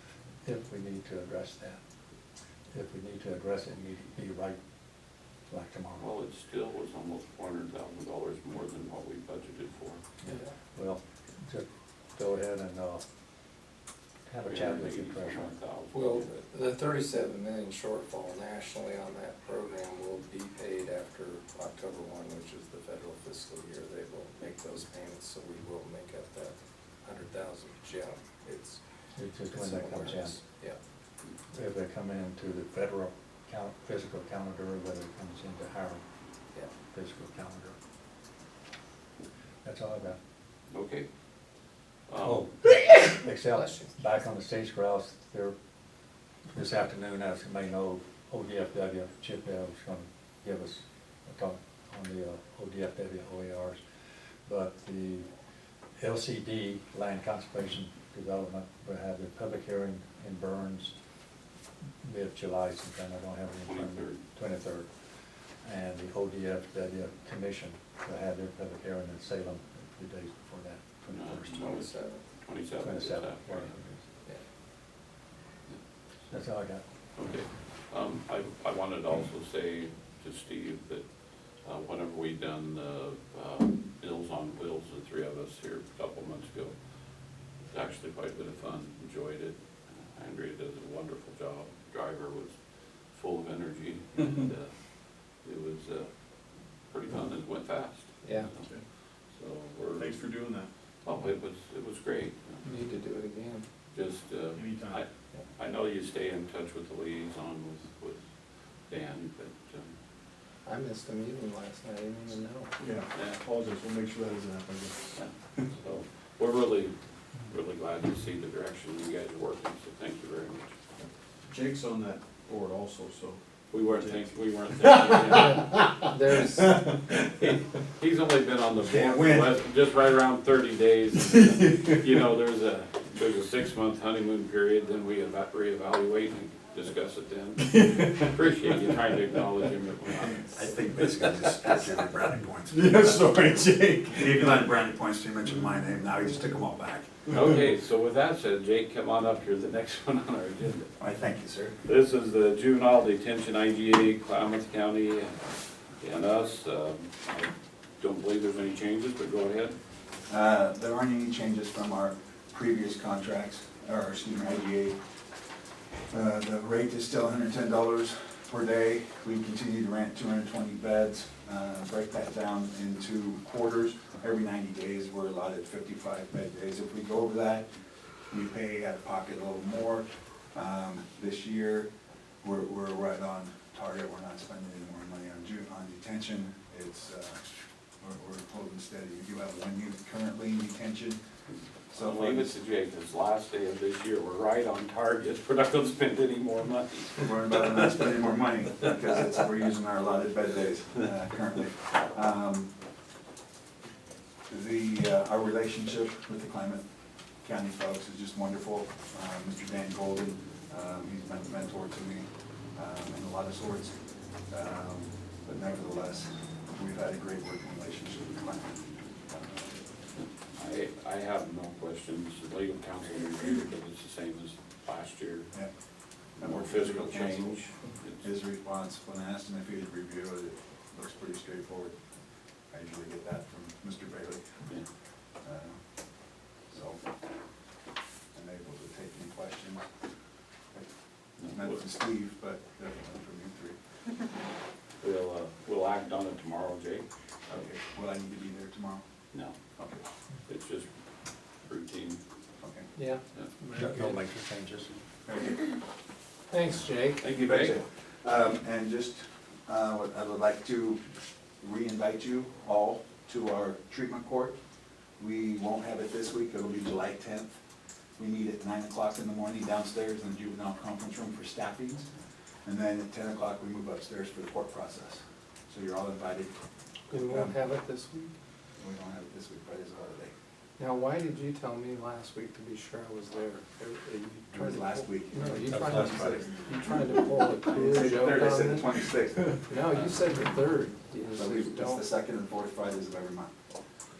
if we need to address that. If we need to address it, need to be right, like tomorrow. Well, it still was almost four hundred thousand dollars more than what we budgeted for. Well, just go ahead and, uh, have a chat with your treasurer. $380,000. Well, the thirty-seven million shortfall nationally on that program will be paid after October one, which is the federal fiscal year. They will make those payments, so we will make up that hundred thousand jump. It's. It's just it's when that comes somewhere in. else. Yeah. If they come into the federal count, fiscal calendar, or whether it comes into our Yeah. fiscal calendar. That's all I got. Okay. Oh, Um, except Bless you. back on the stage grouse, there, this afternoon, as you may know, ODFW, Chip Bell was gonna give us a talk on the uh, ODFW OERs. But the LCD, Land Conservation Development, will have their public hearing in Burns mid-July sometime, I don't have any. 23rd. Twenty-third. And the ODFW Commission will have their public hearing in Salem a few days before that, twenty-first. Twenty-seven, Twenty-seven is that, Twenty-seven. right? yeah. That's all I got. Okay. Um, I, I wanted to also say to Steve that uh, whenever we done the uh, Meals on Wheels, the three of us here a couple months ago, it's actually quite a bit of fun, enjoyed it. Andrea does a wonderful job. Driver was full of energy and uh, it was uh, pretty fun and went fast. Yeah. So we're, Thanks for doing that. oh, it was, it was great. Need to do it again. Just, uh, I, Anytime. I know you stay in touch with the liaison with, with Dan, but, um, I missed a meeting last night, I didn't even know. Yeah, apologize, we'll make sure that doesn't happen yeah. um, so, we're really, really glad to see the direction you guys are working, so thank you very much. Jake's on that board also, so. We weren't thinking, we weren't thinking, There's, he- he's only been on the board, Can't for win. less- just right around thirty days. You know, there's a, there's a six-month honeymoon period, then we eva- reevaluate and discuss it then. Appreciate you trying to acknowledge him, but we're not. I think basically just gives every brownie points. Yeah, sorry, Jake. Gave you nine brownie points, you mentioned my name, now you just took them all back. Okay, so with that said, Jake, come on up here, the next one on our agenda. I thank you, sir. This is the juvenile detention IGA, Klamath County, and us. Um, I Don't believe there's any changes, but go ahead. Uh, There aren't any changes from our previous contracts, or excuse me, IGA. Uh, The rate is still $110 per day. We continue to rent 220 beds, uh, break that down into quarters. Every 90 days, we're allotted 55 bed days. If we go over that, we pay out of pocket a little more. Um, This year, we're, we're right on target, we're not spending any more money on ju, on detention. It's, uh, we're, we're holding steady. We do have one youth currently in detention. So So leave it to Jake, it's last day of this year, we're right on target, we're not gonna spend any more money. We're about not spending more money because it's, we're using our allotted bed days uh, currently. Um, The, uh, our relationship with the Climate County folks is just wonderful. Uh, Mr. Dan Golden, um, he's been a mentor to me um, in a lot of sorts. Um, But nevertheless, we've had a great working relationship with Uh, Climate. I, I have no questions, The legal counsel reviewed it, but it's the same as last year. Yeah. More physical change. It's- His response, when I asked him if he would review it, it looks pretty straightforward. I usually get that from Mr. Bailey. yeah. Uh, So, I'm able to take any questions. Not from Steve, but definitely from you three. We'll, uh, we'll act on it tomorrow, Jake. Okay, will I need to be there tomorrow? No, Okay, it's just routine. okay. yeah. Yeah. very Don't good. make the changes. Very good. Thanks, Jake. Thank you, That's Jake. it. Um, and just, uh, what I would like to re-invite you all to our treatment court. We won't have it this week, it'll be July tenth. We meet at nine o'clock in the morning downstairs in the juvenile conference room for staffings. And then at ten o'clock, we move upstairs for the court process. So you're all invited. Um, We won't have it this week. We don't have it this week, Friday's a holiday. Now, why did you tell me last week to be sure I was there? Are- are you It was trying to last pull- week. No, you That was tried last to, Friday. you tried to pull a I didn't cool say the joke third, I said on the me? twenty-sixth. No, you said the third. You So we, said it's the don't, second and fourth Fridays of every month.